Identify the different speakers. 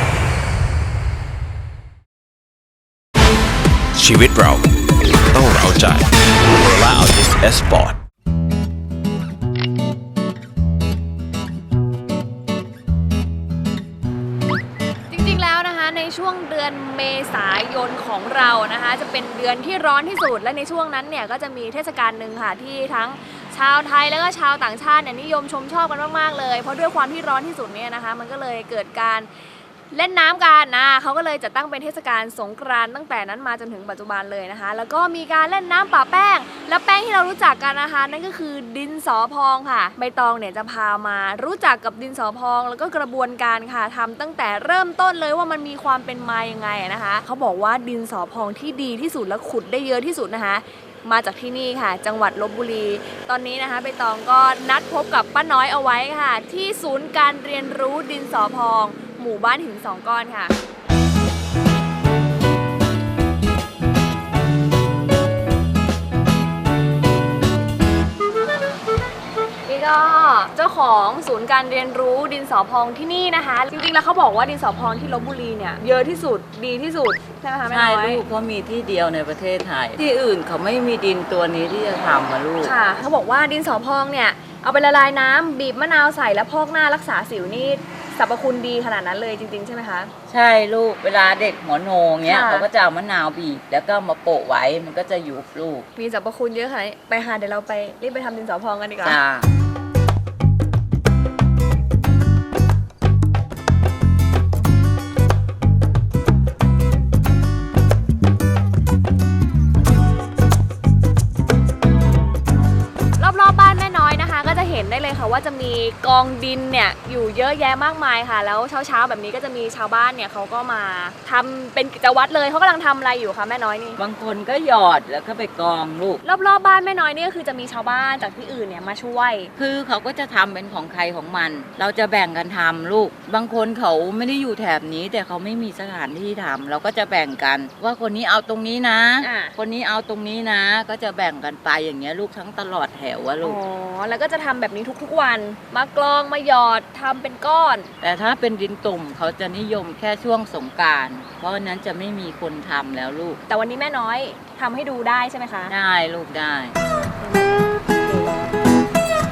Speaker 1: ชีวิตเราต้องเราใจและเอ
Speaker 2: นเมษายนของเรานะคะ จะเป็นเดือนที่ร้อนที่สุด และในช่วงนั้นเนี่ยก็จะมีเทศกาลหนึ่งค่ะที่ทั้งชาวไทยแล้วก็ชาวต่างชาติเนี่ยนิยมชมชอบกันมากๆเลย เพราะด้วยความที่ร้อนที่สุดเนี่ยนะคะ มันก็เลยเกิดการ เล่นน้ำกันนะเขาก็เลยจัดตั้งเป็นเทศกาลสงกรานต์ตั้งแต่นั้นมาจนถึงปัจจุบันเลยนะคะ แล้วก็มีการเล่นน้ำป่าแป้ง แล้วแป้งที่เรารู้จักกันนะคะ นั่นก็คือดินสอพองค่ะ ใบตองเนี่ยจะพามารู้จักกับดินสอพอง แล้วก็กระบวนการค่ะทำตั้งแต่เริ่มต้นเลยว่ามันมีความเป็นมายังไงนะคะเขาบอกว่าดินสอพองที่ดีที่สุดและขุดได้เยอะที่สุดนะคะ มาจากที่นี่ค่ะ จังหวัดลบบุรี ตอนนี้นะคะใบตองก็นัดพบกับป้าน้อยเอาไว้ค่ะ ที่ศูนย์การเรียนรู้ดินสอพอง หมู่บ้านหินสองก้อนค่ะ นี่ก็เจ้าของศูนย์การเรียนรู้ดินสอพองที่นี่นะคะ จริงๆแล้วเขาบอกว่าดินสอพองที่ลบบุรีเนี่ยเยอะที่สุดดีที่สุด ใช่ไหมคะแม่
Speaker 3: ใช่
Speaker 2: น้อย
Speaker 3: ลูกเพราะมีที่เดียวในประเทศไทย ที่อื่นเขาไม่มีดินตัวนี้ที่จะทำมาลูก
Speaker 2: ค่ะเขาบอกว่าดินสอพองเนี่ย เอาไปละลายน้ำบีบมะนาวใส่แล้วพอกหน้ารักษาสิวนี่ สรรพคุณดีขนาดนั้นเลยจริง ๆ ใช่ไหมคะ
Speaker 3: ใช่ลูกเวลาเด็กหัวโนเงี้ย
Speaker 2: ค่ะ
Speaker 3: เขาก็จะเอามะนาวบีบแล้วก็มาโปะไว้มันก็จะยุบลูก
Speaker 2: มีสรรพคุณเยอะค่ะไปหาเดี๋ยวเราไปรีบไปทำดินสอพองกันดีกว่า
Speaker 3: จ้า
Speaker 2: ห็นได้เลยค่ะว่าจะมีกองดินเนี่ยอยู่เยอะแยะมากมายค่ะ แล้วเช้าๆแบบนี้ก็จะมีชาวบ้านเนี่ยเขาก็มาทำเป็นกิจวัตรเลยเขากำลังทำอะไรอยู่คะแม่น้อยนี่
Speaker 3: บางคนก็หยอดแล้วก็ไปกองลูก
Speaker 2: รอบๆบ้านแม่น้อยนี่ก็คือจะมีชาวบ้านจากที่อื่นเนี่ยมาช่วย
Speaker 3: คือเขาก็จะทำเป็นของใครของมัน เราจะแบ่งกันทำลูก บางคนเขาไม่ได้อยู่แถบนี้ แต่เขาไม่มีสถานที่ทำเราก็จะแบ่งกัน ว่าคนนี้เอาตรงนี้นะ
Speaker 2: อ่า
Speaker 3: คนนี้เอาตรงนี้นะ ก็จะแบ่งกันไปอย่างเงี้ยลูกทั้งตลอดแถวว่าลู
Speaker 2: อ๋
Speaker 3: ก
Speaker 2: อแล้วก็จะทำแบบนี้ทุกๆวัน มากรองมาหยอดทำเป็นก้อน
Speaker 3: แต่ถ้าเป็นดินตุ่มเขาจะนิยมแค่ช่วงสงกราร เพราะฉะนั้นจะไม่มีคนทำแล้วลูก
Speaker 2: แต่วันนี้แม่น้อยทำให้ดูได้ใช่ไหมคะ
Speaker 3: ได้ลูกได้